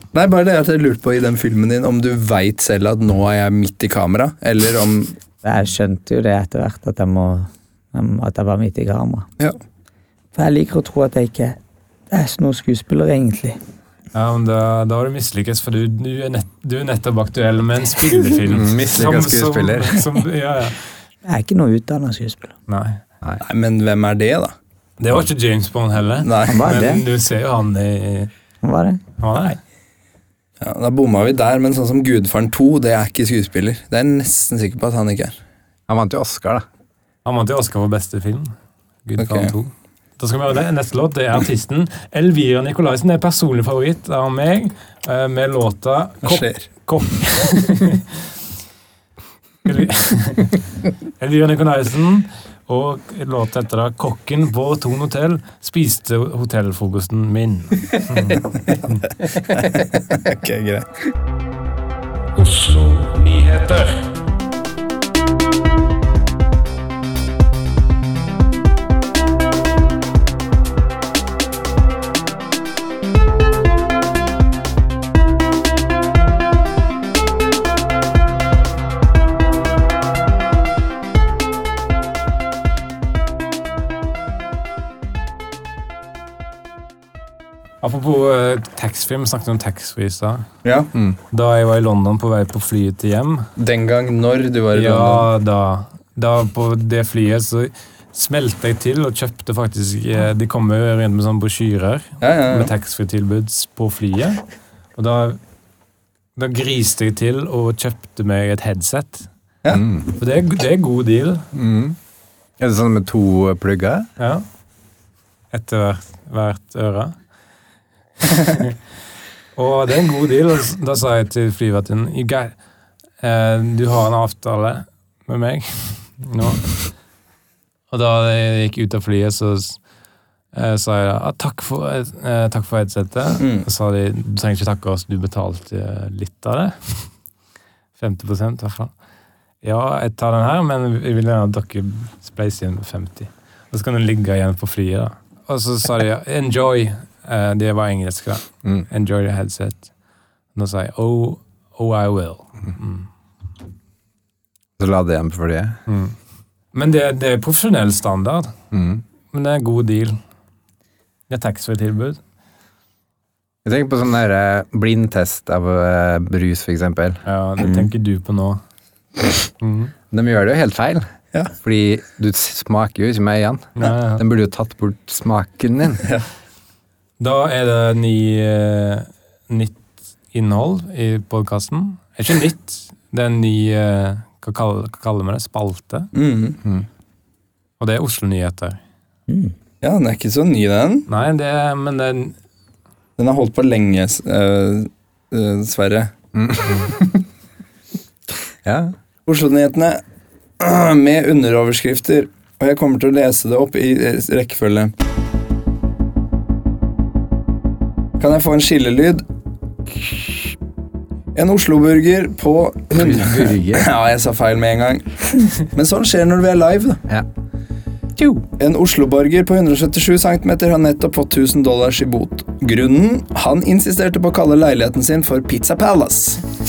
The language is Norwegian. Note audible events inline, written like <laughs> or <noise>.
Nei, bare det at jeg lurte på i den filmen din om du veit selv at nå er jeg midt i kamera, eller om Jeg skjønte jo det etter hvert, at jeg, må, at jeg var midt i kamera. Ja. For jeg liker å tro at jeg ikke jeg er noen skuespiller, egentlig. Ja, men Da, da har du mislykkes, for du, du, er nett, du er nettopp aktuell med en spillefilm. Mm, Som- mislykket som- skuespiller. Som, ja, ja. Jeg er ikke noe utdanna skuespiller. Nei. Nei, men hvem er det, da? Det var ikke James Bond heller. Nei. Han var det. Men du ser jo han i Hva var det? Han er Ja, da bomma vi der, men sånn som Gudfaren 2, det er ikke skuespiller. Det er jeg nesten sikker på at han ikke er. Han vant jo Oscar, da. Han vant jo Oscar for beste film. Gudfaren Ok. 2. Da skal vi høre det. Neste låt det er artisten Elvira Nikolaisen. er personlig favoritt av meg, eh, med låta Hva Kopp- skjer? Kopp. Elvi- <laughs> Elvira Nikolaisen og låta etter da 'Kokken på Thon hotell spiste hotellfrokosten min'. Ok, greit. Apropos eh, taxfree, vi snakket om taxfree i stad. Ja. Da jeg var i London på vei på flyet til hjem, Den gang når du var i London. Ja da. Da på det flyet så smelte jeg til og kjøpte faktisk eh, De kommer jo rundt med sånne brosjyrer Ja, ja, med ja. taxfree-tilbud på flyet. Og da, da griste jeg til og kjøpte meg et headset. Ja. Mm. For det, er- det er god deal. Er det sånn med to eh, plugger? Ja. Etter hvert, hvert øre. og det er en god deal. og s- Da sa jeg til flyvertinnen «You guy, eh, Du har en avtale med meg nå. Og da jeg gikk ut av flyet, så s- eh, sa jeg da, ah, takk for, eh, takk for headsetet. Mm. Så sa de du trenger ikke takke oss, du betalte eh, litt av det. <laughs> 50 i hvert fall. Ja, jeg tar den her, men jeg vil gjerne at dere spleiser inn 50. Og så kan den ligge igjen på flyet. da. Og så sa de 'enjoy'. Eh, det var engelsk, da. Mm. 'Enjoy the headset'. Nå sa jeg 'oh, oh I will'. Mm. Så la det igjen for det. Men det, det er profesjonell standard. Mm. Men det er en god deal. Det er taxfree-tilbud. Jeg tenker på sånn der eh, blindtest av eh, brus, for eksempel. Ja, det tenker du på nå. Mm. De gjør det jo helt feil. Ja. Fordi du s- smaker jo ikke med øynene. Ja, ja. De burde jo tatt bort smaken din. Da er det ny, eh, nytt innhold i podkasten. Det er ikke nytt, det er en ny eh, hva, kaller, hva kaller vi det? Spalte. Mm. Og det er Oslo-nyheter. ja, den er ikke så ny, den. Nei, det er, men det er, Den har holdt på lenge, s- øh, øh, Sverre. Ja. Oslo-nyhetene <clears throat> øh, med underoverskrifter. Og jeg kommer til å lese det opp i eh, rekkefølge. Kan jeg få en skillelyd? En Oslo-burger på 100 Burger. Ja, jeg sa feil med en gang. Men sånn skjer når vi er live, da. Ja. En Oslo-borger på 177 cm har nettopp fått 1000 dollars i bot. Grunnen? Han insisterte på å kalle leiligheten sin for Pizza Palace.